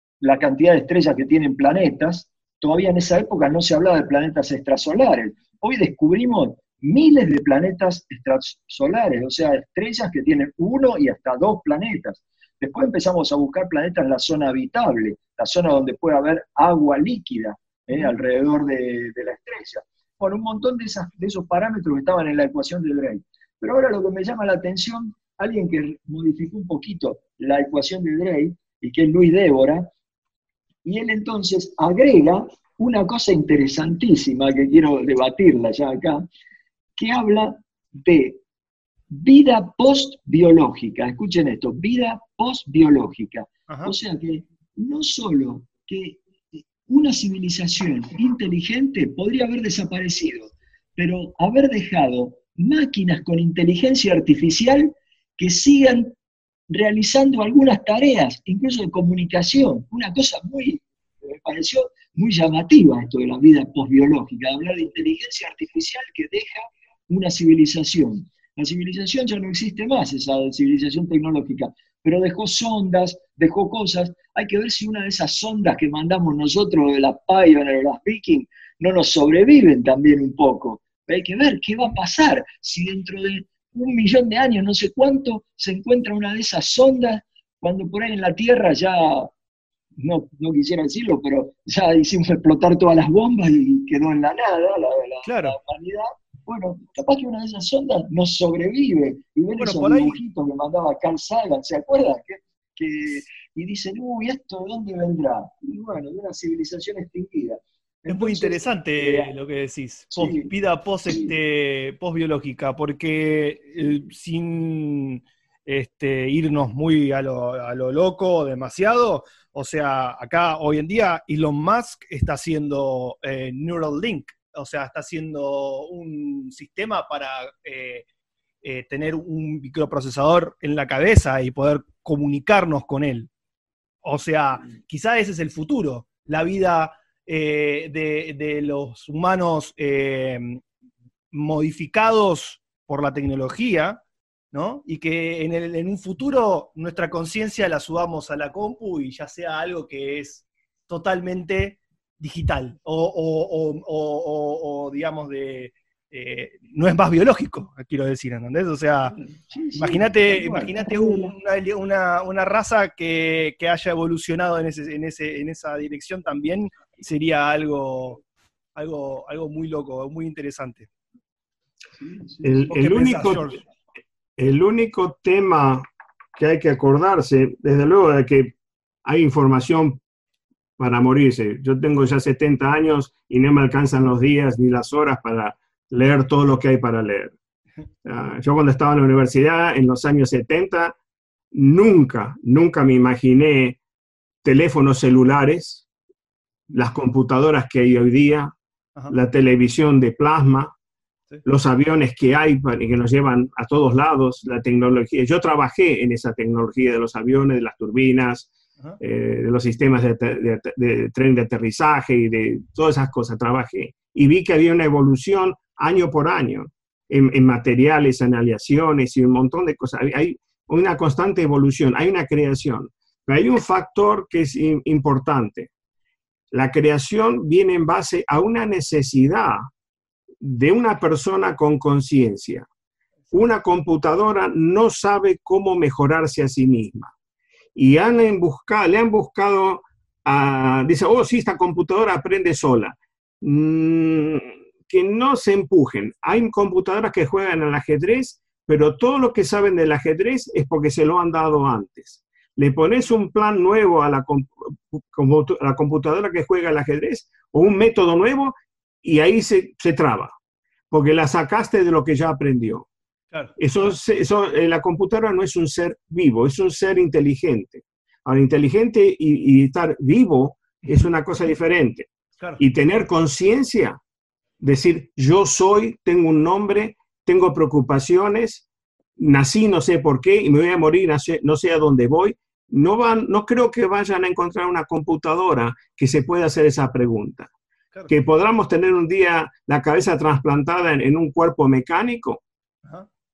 la cantidad de estrellas que tienen planetas. Todavía en esa época no se hablaba de planetas extrasolares. Hoy descubrimos miles de planetas extrasolares, o sea, estrellas que tienen uno y hasta dos planetas. Después empezamos a buscar planetas en la zona habitable, la zona donde puede haber agua líquida ¿eh? alrededor de, la estrella. Bueno, un montón de, de esos parámetros que estaban en la ecuación de Drake. Pero ahora lo que me llama la atención, alguien que modificó un poquito la ecuación de Drake, y que es Luis Débora, y él entonces agrega una cosa interesantísima que quiero debatirla ya acá, que habla de vida postbiológica. Escuchen esto, vida postbiológica. O sea que no solo que una civilización inteligente podría haber desaparecido, pero haber dejado máquinas con inteligencia artificial que sigan realizando algunas tareas, incluso de comunicación. Una cosa muy, me pareció muy llamativa esto de la vida postbiológica, hablar de inteligencia artificial que deja una civilización. La civilización ya no existe más, esa civilización tecnológica, pero dejó sondas, dejó cosas. Hay que ver si una de esas sondas que mandamos nosotros de las Pioneer o las Viking no nos sobreviven también un poco hay que ver qué va a pasar si dentro de un millón de años, no sé cuánto, se encuentra una de esas sondas, cuando por ahí en la Tierra ya, no, no quisiera decirlo, pero ya hicimos explotar todas las bombas y quedó en la nada la, humanidad. Bueno, capaz que una de esas sondas no sobrevive. Y ven esos dibujitos que mandaba Carl Sagan, ¿se acuerdan? Que, y dicen, uy, ¿esto de dónde vendrá? Y bueno, de una civilización extinguida. Es muy interesante eh, lo que decís, vida post, este, biológica, porque eh, sin este, irnos muy a lo, loco loco o sea, acá hoy en día Elon Musk está haciendo eh, Neuralink, o sea, está haciendo un sistema para tener un microprocesador en la cabeza y poder comunicarnos con él. O sea, mm. quizá ese es el futuro, la vida eh, de, los humanos eh, modificados por la tecnología, ¿no? Y que en, un futuro nuestra conciencia la subamos a la compu y ya sea algo que es totalmente digital o, digamos de... Eh, no es más biológico, quiero decir, ¿entendés? O sea, imagínate imagínate una, una, raza que, haya evolucionado en, ese, en, ese, en esa dirección también sería algo, algo, algo muy loco, muy interesante. El, único, el único tema que hay que acordarse, desde luego, de que hay información para morirse. Yo tengo ya 70 años y no me alcanzan los días ni las horas para leer todo lo que hay para leer. Ah, yo cuando estaba en la universidad, en los años 70, nunca, nunca me imaginé teléfonos celulares, las computadoras que hay hoy día, la televisión de plasma, los aviones que hay y que nos llevan a todos lados, la tecnología. Yo trabajé en esa tecnología de los aviones, de las turbinas, eh, de los sistemas de, tren de aterrizaje y de todas esas cosas, trabajé. Y vi que había una evolución año por año en, materiales, en aleaciones y un montón de cosas. Hay una constante evolución, hay una creación. Pero hay un factor que es importante la creación viene en base a una necesidad de una persona con conciencia. una computadora no sabe cómo mejorarse a sí misma. Y han buscado, le han buscado, a, dice, oh, sí, esta computadora aprende sola. Mm, que no se empujen. Hay computadoras que juegan al ajedrez, pero todo lo que saben del ajedrez es porque se lo han dado antes. Le pones un plan nuevo a la, la computadora que juega al ajedrez o un método nuevo y ahí se, se traba, porque la sacaste de lo que ya aprendió. Eso, eso, eh, la computadora no es un ser vivo, es un ser inteligente. Ahora, inteligente y, estar vivo es una cosa diferente. Y tener conciencia, decir, yo soy, tengo un nombre, tengo preocupaciones, nací no sé por qué y me voy a morir, no sé, a dónde voy, no, van, no creo que vayan a encontrar una computadora que se pueda hacer esa pregunta. Que podamos tener un día la cabeza trasplantada en, un cuerpo mecánico.